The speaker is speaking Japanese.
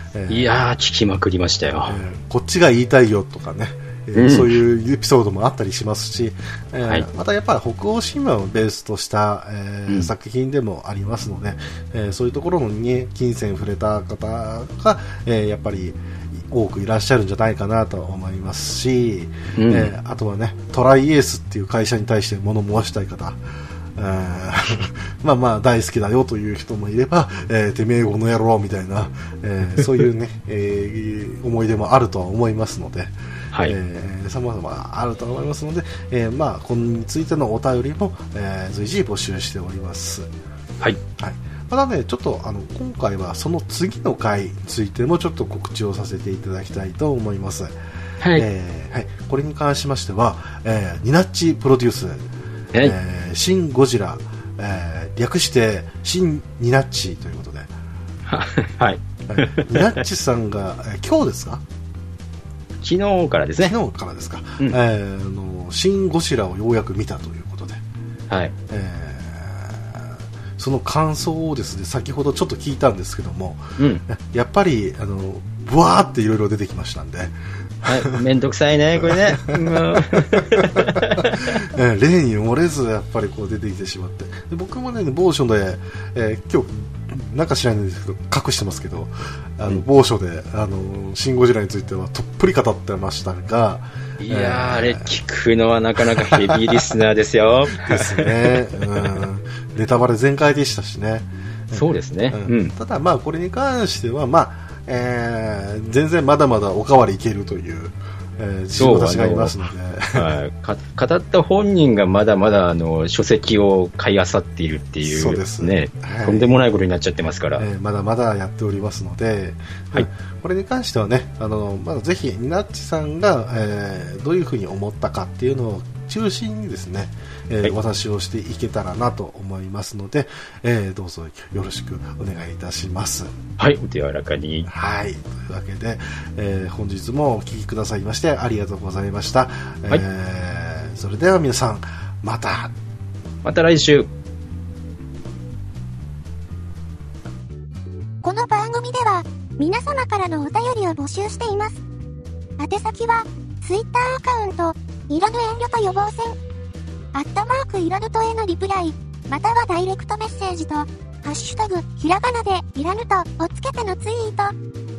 えーいやー、聞きまくりましたよえ。ーこっちが言いたいよとかね、えーうんそういうエピソードもあったりしますし、えーはいまたやっぱり北欧神話をベースとした、えーうん作品でもありますので、えーそういうところのね、金銭触れた方が、えーやっぱり多くいらっしゃるんじゃないかなと思いますし、うんえーあとはね、トライエースっていう会社に対して物申したい方、えー まあまあ大好きだよという人もいれば、えーてめえこの野郎みたいな、え ーそういうね、えー思い出もあるとは思いますので、はいえー、様々あると思いますので、えーまあ、これについてのお便りも、えー随時募集しております。はい。 はい、またね、ちょっとあの今回はその次の回についてもちょっと告知をさせていただきたいと思います。はい。はい。えーはい、これに関しましては、えーニナッチプロデュース、えーシン・ゴジラ、えー略してシン・ニナッチということ で、はい。はい、ニナッチさんが、えー今日ですか昨日からですね。昨日からですか、うんえーあのシン・ゴジラをようやく見たということで、はい。えーその感想をですね先ほどちょっと聞いたんですけどもうん。やっぱりあのブワーっていろいろ出てきましたんで、 はい。めんどくさいね、これね。えー例に漏れずやっぱりこう出てきてしまってで僕もね某所で、えー今日なんか知らないんですけど隠してますけどあの某所で「あのシン・ゴジラ」についてはとっぷり語ってましたがうんいやー、あれ聞くのはなかなかヘビーリスナーですよ。ですね、うん、ネタバレ全開でしたしね、 そうですね。うんうん。ただまあこれに関してはまあ、えー全然まだまだおかわりいけるという、えー、自信私がいますのではい、か語った本人がまだまだあの書籍を買い漁っているっていうそうですねはいとんでもないことになっちゃってますから、えーまだまだやっておりますので、はいうんこれに関してはね、あのまだぜひ、ニナッチさんが、えーどういうふうに思ったかっていうのを中心にですね、えーはいお話をしていけたらなと思いますので、えーどうぞよろしくお願いいたします。はい、お手柔らかに。はい。というわけで、えー本日もお聞きくださいましてありがとうございました。はいえーそれでは皆さん、またまた来週。この番組では皆様からのお便りを募集しています。宛先は Twitter アカウント、いらぬ遠慮と予防線、アットマークいらぬとへのリプライ、またはダイレクトメッセージと、ハッシュタグ、ひらがなでいらぬとをつけてのツイート。